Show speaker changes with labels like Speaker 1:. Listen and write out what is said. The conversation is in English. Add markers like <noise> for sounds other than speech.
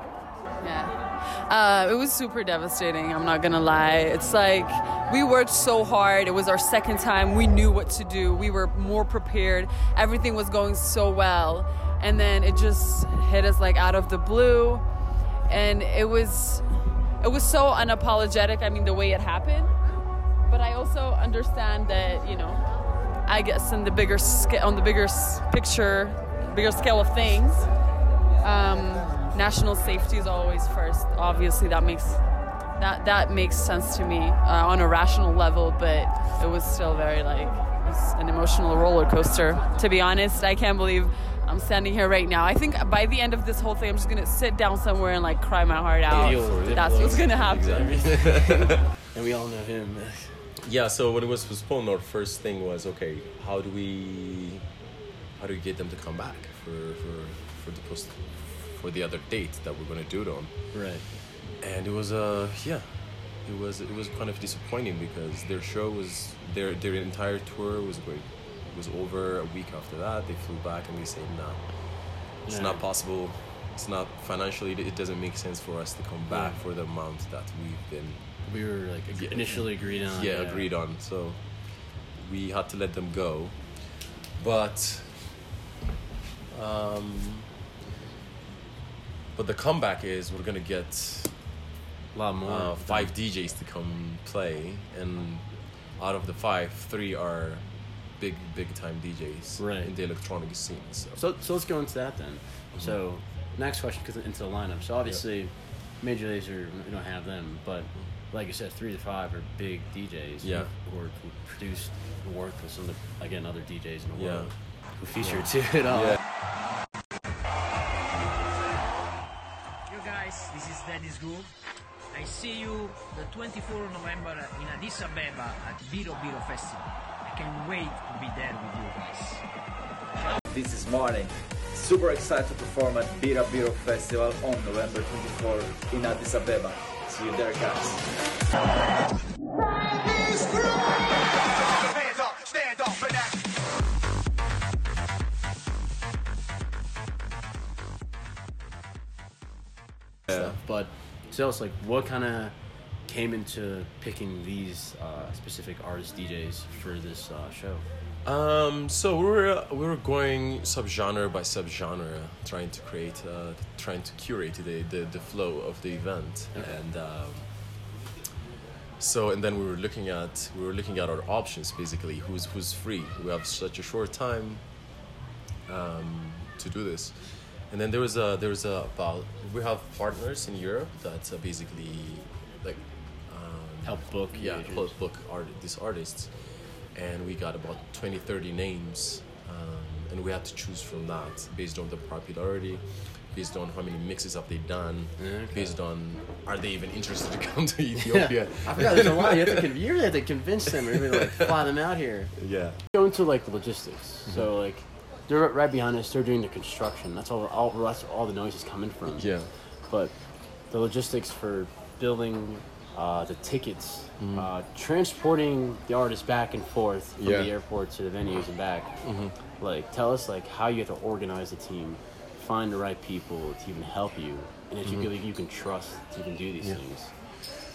Speaker 1: Yeah. Uh, it was super devastating, I'm not gonna lie. It's like we worked so hard. It was our second time. We knew what to do. We were more prepared. Everything was going so well. And then it just hit us like out of the blue. And it was it was so unapologetic, I mean the way it happened. But I also understand that, you know, I guess in the bigger sca- on the bigger picture, bigger scale of things, um, national safety is always first. Obviously, that makes that that makes sense to me uh, on a rational level, but it was still very like an emotional roller coaster. To be honest, I can't believe I'm standing here right now. I think by the end of this whole thing, I'm just gonna sit down somewhere and like cry my heart out.
Speaker 2: Deal.
Speaker 1: That's what's gonna happen. <laughs>
Speaker 2: And we all know him.
Speaker 3: Yeah, so when it was postponed, our first thing was okay. How do we, how do we get them to come back for for for the post for the other date that we're gonna do it on?
Speaker 2: Right.
Speaker 3: And it was uh yeah, it was it was kind of disappointing because their show was their their entire tour was great. It was over a week after that. They flew back and they said no, it's
Speaker 2: Yeah.
Speaker 3: not possible. It's not financially. It doesn't make sense for us to come back
Speaker 2: Yeah.
Speaker 3: for the amount that we've been
Speaker 2: We were like ag- initially agreed on.
Speaker 3: yeah, agreed on. So we had to let them go. But um but the comeback is we're gonna get
Speaker 2: A lot more.
Speaker 3: uh, five DJs to come play, and out of the five, three are big big time DJs
Speaker 2: Right.
Speaker 3: in the electronic scene. So,
Speaker 2: So, so let's go into that then.
Speaker 3: Mm-hmm.
Speaker 2: So, next question goes into the lineup. So obviously, Major Lazer, we don't have them, but like you said, three to five are big DJs.
Speaker 3: Yeah.
Speaker 2: Who, who, who produced, who worked with some of the, again other DJs in the
Speaker 3: Yeah.
Speaker 2: world, who featured <laughs> too. It all.
Speaker 3: Yeah.
Speaker 4: You guys, this is Dennis Groove. I see you the 24th of November in Addis Ababa at Biro Biro Festival. I can't wait to be there with you guys.
Speaker 5: This is Martin. super excited to perform at Bira Biro Festival on November 24 in Addis Ababa. See you there, guys.
Speaker 2: Yeah. But tell us, like, what kind of came into picking these uh, specific artist DJs for this uh, show?
Speaker 3: Um, so we were we were going subgenre by subgenre, trying to create, uh, trying to curate the, the, the flow of the event, and um, so and then we were looking at we were looking at our options basically. Who's who's free? We have such a short time um, to do this, and then there was a there was a about we have partners in Europe that uh, basically
Speaker 2: Help book
Speaker 3: yeah help book art these artists and we got about 20 30 names um, and we had to choose from that based on the popularity based on how many mixes have they done
Speaker 2: Okay.
Speaker 3: based on are they even interested to come to <laughs> ethiopia Yeah.
Speaker 2: I forgot there's a lot. You have to, con- you really have to convince them or even like <laughs> fly them out here.
Speaker 3: yeah
Speaker 2: Go into like the logistics. So like, they're right behind us. They're doing the construction. That's all. All that's all the noise is coming from.
Speaker 3: yeah
Speaker 2: But the logistics for building uh, the tickets, uh, transporting the artists back and forth from
Speaker 3: Yeah.
Speaker 2: the airport to the venues and back. Like, tell us like how you have to organize the team, find the right people to even help you, and that you can you can trust to even do these things.